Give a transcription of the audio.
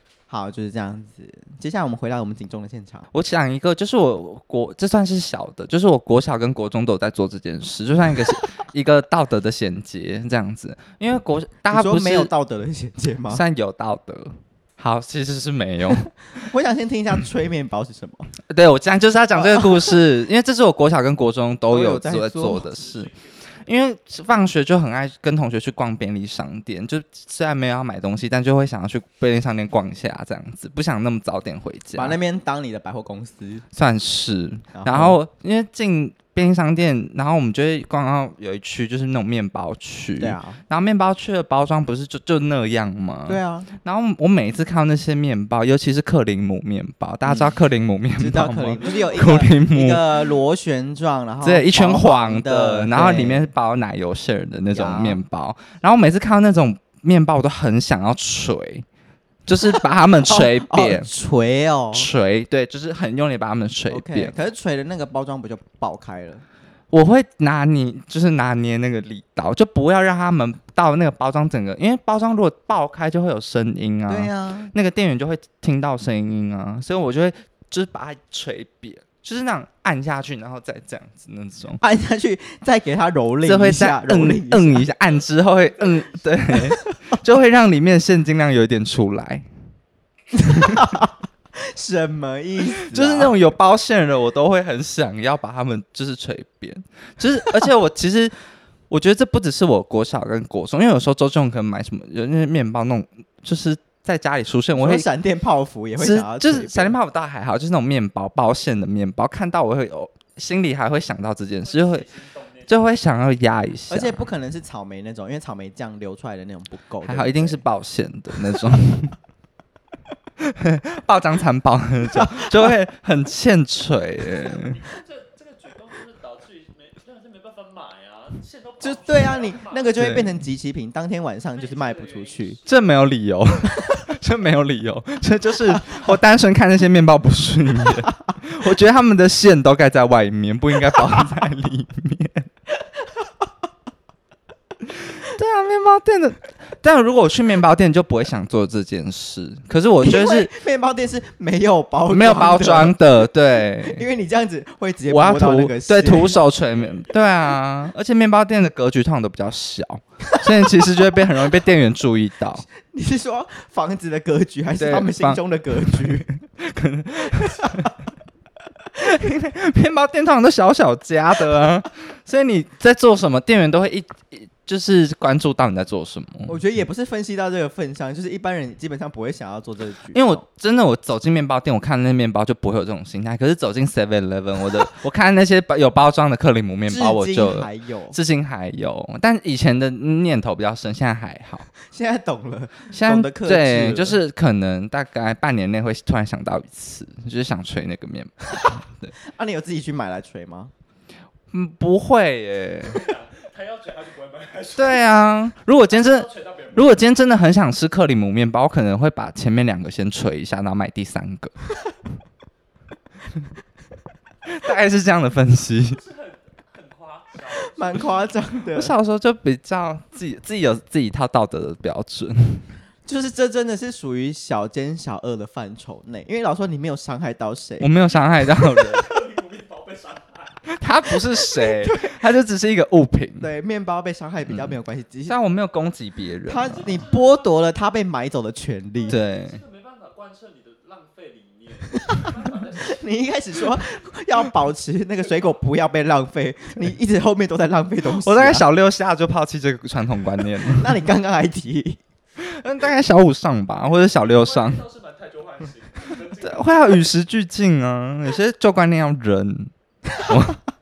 好，就是这样子。接下来我们回到我们警钟的现场。我想一个，就是我国这算是小的，就是我国小跟国中都有在做这件事，就像一个一个道德的衔接这样子。因为国大你家说不是没有道德的衔接吗？算有道德，好其实是没有。 我想先听一下催眠包是什么。 对我讲就是要讲这个故事，因为这是我国小跟国中都都有有在在做做的事。因为放学就很爱跟同学去逛便利商店，就虽然没有要买东西，但就会想要去便利商店逛一下，这样子不想那么早点回家把那，边当你的百货公司，算是。然后然后因为进便利商店，然后我们就会逛到有一区就是那种面包区，对啊，然后面包区的包装不是就就那样吗？对啊，然后我每一次看到那些面包，尤其是克林姆面包，大家知道克林姆面嗯知道包可吗能？就是有一克个林姆一个螺旋状，然后对，一圈黄哦的的，，然后对里面是包奶油馅儿的那呀种面包。然后每次看到那种面包，我都很想要捶，就是把它们捶 哦扁，锤哦。捶，对，就是很用力把它们捶 OK，扁。可是锤的那个包装不就爆开了？我会拿捏，就是拿捏那个力道，就不要让它们到那个包装整个，因为包装如果爆开就会有声音啊，对呀，那个店员就会听到声音啊，所以我就会就是把它捶扁，就是那样按下去，然后再这样子那种。按下去再给它蹂这躏会一再下，蹂躏摁一下摁一下，按之后会摁， 对，就会让里面的现金量有一点出来。什么意思啊？就是那种有包馅的，我都会很想要把它们就是捶扁，就是而且我其实我觉得这不只是我国小跟国中，因为有时候周正可能买什么有那些面包那种，就是在家里出现，我说会闪电泡芙也会只想要就捶是扁闪电泡芙倒还好，就是那种面包包馅的面包，看到我会有心里还会想到这件事，就会就会想要压一下，而且不可能是草莓那种，因为草莓酱流出来的那种不够。还对好，不一定对是保险的那种， 爆张残暴那种，就会很欠锤、欸。 这这个举动就是导致于没让人家没办法买啊，现在都就爆对啊，了你干嘛那个就会对变成集齐品，当天晚上就是卖不出去。这没有理由， 这没有理由，这就是我单纯看那些面包不顺眼， 我觉得他们的馅都盖在外面，不应该包在里面。 对啊，面包店的， 但如果我去面包店就不会想做这件事。可是我觉得因为是面包店是没有包装的没有包装，的，对，因为你这样子会直接我要摸到徒那个对线 徒手捶面，对啊，而且面包店的格局通常都比较小，所以其实就会被很容易被店员注意到。你是说房子的格局，还是对他们心房嗯中的格局？ 面包店通常都小小家的、啊，所以你在做什么，店员都会一一就是关注到你在做什么。我觉得也不是分析到这个份上，就是一般人基本上不会想要做这个举动。因为我真的我走进面包店，我看那面包就不会有这种心态。可是走进 Seven Eleven，我的 我看那些有包装的克里姆面包，我至就今还有，至今还有，但以前的念头比较深，现在还好。现在懂了，懂现得在克制对，了就是可能大概半年内会突然想到一次，就是想吹那个面包。啊，你有自己去买来锤吗？ 嗯，不会耶。 他要卷他就不会买，他对啊，如果今天真要卷到别人买。如果今天真的很想吃克里姆面包，我可能会把前面两个先吹一下，然后买第三个。 大概是这样的分析。很花招，蛮夸张 的我，小时候就比较自己自己有自己一套道德的标准，就是这真的是属于小奸小恶的范畴内，因为老说你没有伤害到谁 我，没有伤害到 人，克里姆面包被伤害，他不是 谁，他就只是一个物品。对，面包被伤害比较嗯没有关系，只是但我没有攻击别人啊、他你剥夺了他被买走的权利。对。这个没办法贯彻你的浪费理念，没办法在 你一开始说要保持那个水果不要被浪费，你一直后面都在浪费东西、啊我大概，小六下就抛弃这个传统观念了， 那你刚刚还提，嗯，大概小五上吧，或者小六上，倒是蛮太旧换新，跟这对个会要与时俱进啊，有些旧观念要扔，